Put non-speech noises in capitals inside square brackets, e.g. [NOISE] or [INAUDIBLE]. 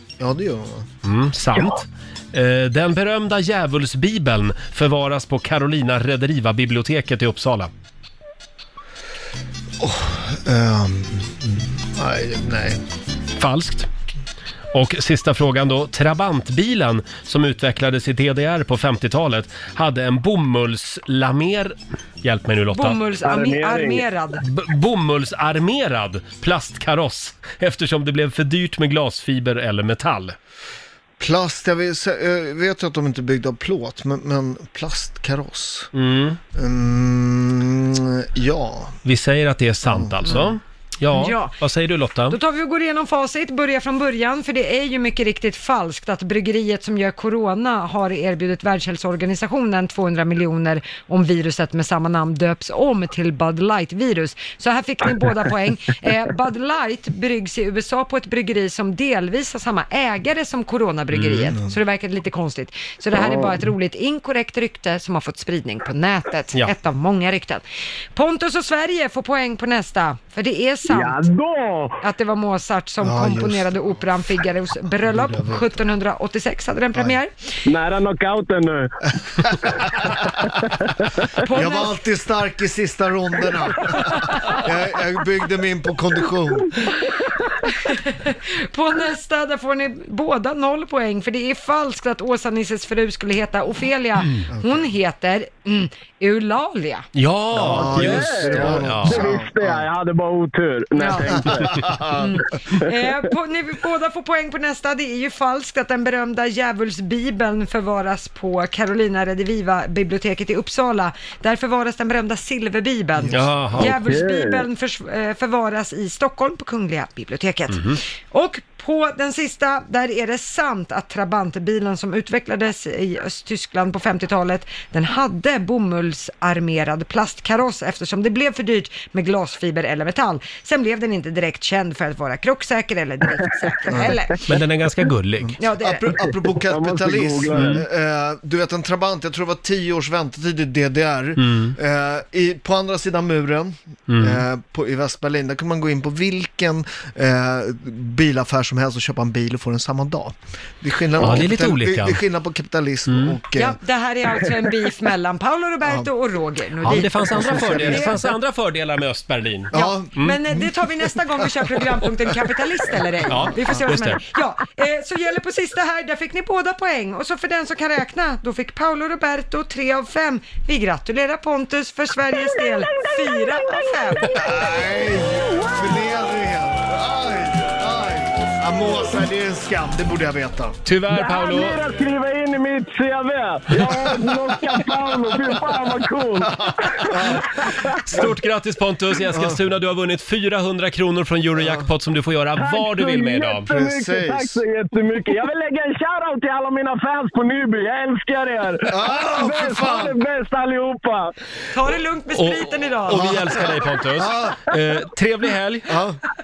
Ja, det gör hon va? Mm, sant. Eh, Den berömda djävulsbibeln förvaras på Carolina Rederiva-biblioteket i Uppsala. Ehm, nej, nej. Falskt. Och sista frågan då. Trabantbilen som utvecklades i DDR på 50-talet hade en bomullslamer... Hjälp mig nu Lotta. Bomullsarmerad. B- bomullsarmerad plastkaross eftersom det blev för dyrt med glasfiber eller metall. Plast, jag vet, jag vet ju att de inte är byggda av plåt, men, men plastkaross. Mm. Mm, ja. Mm. Vi säger att det är sant alltså. Ja, Ja. vad säger du Lotta? Då tar vi och går igenom facit, börjar från början, för det är ju mycket riktigt falskt att bryggeriet som gör Corona har erbjudit Världshälsoorganisationen 200 miljoner om viruset med samma namn döps om till Bud Light-virus. Så här fick ni båda poäng. Eh, Bud Light bryggs i USA på ett bryggeri som delvis har samma ägare som Corona-bryggeriet, Mm. så det verkar lite konstigt. Så det här är bara ett roligt inkorrekt rykte som har fått spridning på nätet. Ja. Ett av många rykten. Pontus och Sverige får poäng på nästa, för det är sant att det var Mozart som Ja, just komponerade operan Figaros bröllop. 1786 hade [LAUGHS] den premiär. Nära knockouten nu. [LAUGHS] Jag var alltid stark i sista ronderna. [LAUGHS] Jag, jag byggde mig in på kondition. På nästa, där får ni båda noll poäng, för det är falskt att Åsa-Nisses fru skulle heta Ofelia. Hon heter mm, Eulalia. Ja, just det. Ja. Det visste jag, jag hade bara otur när jag Ja. tänkte. [LAUGHS] Mm. Eh, på, ni båda får poäng på nästa. Det är ju falskt att den berömda djävulsbibeln förvaras på Carolina Rediviva-biblioteket i Uppsala. Där förvaras den berömda silverbibeln. Jaha. Mhm. Djävulsbibeln förs- eh, förvaras i Stockholm på Kungliga biblioteket. Och På den sista, där är det sant att Trabantbilen som utvecklades i Östtyskland på 50-talet, den hade bomullsarmerad plastkaross eftersom det blev för dyrt med glasfiber eller metall. Sen blev den inte direkt känd för att vara krocksäker eller driftsäker heller. Men den är ganska gullig. Ja, det är Apro- det. Apropå kapitalism, Jag måste eh, du vet en Trabant, jag tror det var 10 års väntetid i DDR. Mm. Eh, i, på andra sidan muren Mm. eh, på, i Västberlin, där kan man gå in på vilken eh, bilaffär som helst och köpa en bil och få den samma dag. Det är skillnad, Ja, på, det är lite kapital- olika. Mm. Det, det är skillnad på kapitalism och... eh, Ja, det här är alltså en beef mellan Paolo Roberto och Roger Ja, men Nordin. det fanns andra fördelar, det Det- fanns andra fördelar med Östberlin. Ja, Mm. men eh, det tar vi nästa gång vi kör programpunkten Kapitalist eller ej. Ja, vi får se vad just som det. händer. Ja, eh, så gäller på sista här, där fick ni båda poäng. Och så för den som kan räkna, då fick Paolo Roberto 3 av 5. Vi gratulerar Pontus för Sveriges del 4 av 5. Nej, förnedringen. Aj, aj. Amosa, det är en skam, det borde jag veta. Tyvärr Det här blir att skriva in i mitt CV. Jag har knockat Paolo, fy fan vad coolt. Stort grattis Pontus i Eskilstuna, du har vunnit 400 kronor från Eurojackpot som du får göra vad du vill med idag. Tack så jättemycket, tack så jättemycket. Jag vill lägga en shoutout till alla mina fans på Nyby. Jag älskar er. Ha det bäst, ha det bäst allihopa. Ta det lugnt med spriten idag. Och vi älskar dig Pontus. Eh, trevlig helg!